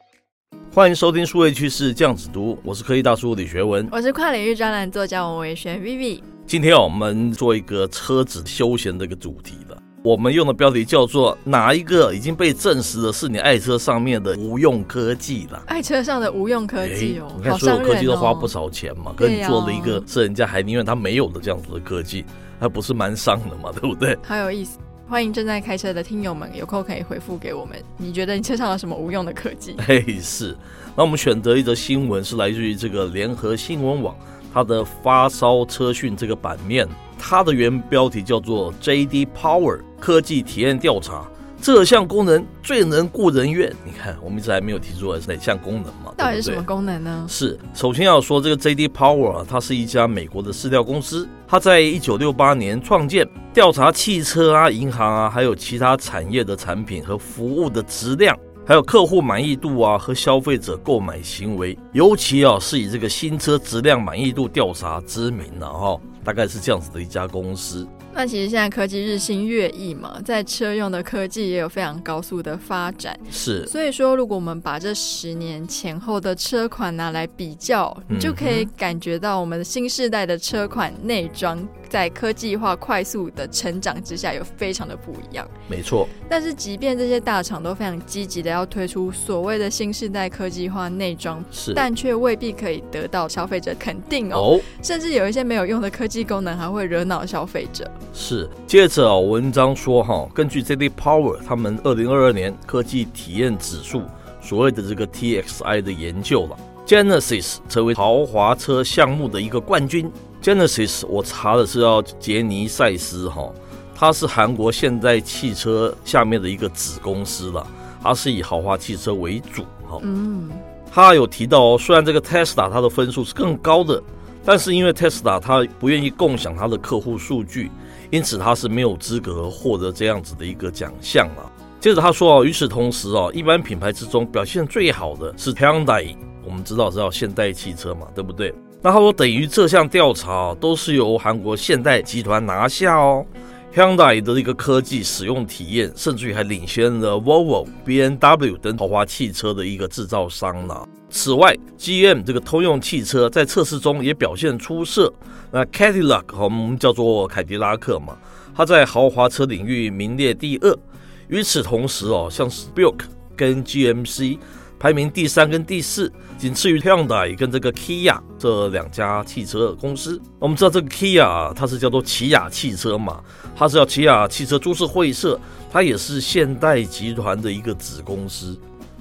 欢迎收听数位趋势酱子读，我是科技大叔李学文，我是跨领域专栏作家王维轩 Vivi。今天我们做一个车子休闲的一个主题了。我们用的标题叫做“哪一个已经被证实的是你爱车上面的无用科技了？”爱车上的无用科技哦，你看所有科技都花不少钱嘛，可、哦、你做了一个是人家还宁愿他没有的这样子的科技，还不是蛮伤的嘛，对不对？好有意思。欢迎正在开车的听友们，有空可以回复给我们。你觉得你车上有什么无用的科技？嘿，是。那我们选择一则新闻，是来自于这个联合新闻网，它的发烧车讯这个版面，它的原标题叫做 “JD Power 科技体验调查”。这项功能最能顾人愿。你看，我们一直还没有提出来是哪项功能嘛？到底是什么功能呢？是，首先要说这个 JD Power 啊，它是一家美国的市调公司，它在一九六八年创建，调查汽车啊、银行啊，还有其他产业的产品和服务的质量，还有客户满意度啊和消费者购买行为，尤其啊是以这个新车质量满意度调查知名的哈，大概是这样子的一家公司。那其实现在科技日新月异嘛，在车用的科技也有非常高速的发展。是，所以说，如果我们把这十年前后的车款拿来比较，你就可以感觉到我们的新世代的车款内装在科技化快速的成长之下，有非常的不一样。没错。但是，即便这些大厂都非常积极的要推出所谓的新世代科技化内装，是，但却未必可以得到消费者肯定哦。哦。甚至有一些没有用的科技功能，还会惹恼消费者。是，接着哦，文章说哈，根据 JD Power 他们二零二二年科技体验指数所谓的这个 TXI 的研究了，Genesis 成为豪华车项目的一个冠军。Genesis 我查的是要杰尼赛斯哈，它是韩国现代汽车下面的一个子公司了，它是以豪华汽车为主哈。嗯，他有提到哦，虽然这个 Tesla 它的分数是更高的，但是因为 Tesla 它不愿意共享它的客户数据。因此它是没有资格获得这样子的一个奖项了。接着他说啊，与此同时啊，一般品牌之中表现最好的是 Hyundai，我们知道是要现代汽车嘛，对不对？那他说等于这项调查都是由韩国现代集团拿下哦。Hyundai 的一个科技使用体验，甚至于还领先了 Volvo、BMW 等豪华汽车的一个制造商呢。此外，GM 这个通用汽车在测试中也表现出色。那 Cadillac 我们叫做凯迪拉克嘛，它在豪华车领域名列第二。与此同时哦，像是 Buick 跟 GMC 排名第三跟第四，仅次于 Hyundai 跟这个 Kia 这两家汽车公司。我们知道这个 Kia 它是叫做起亚汽车嘛，它是叫起亚汽车株式会社，它也是现代集团的一个子公司。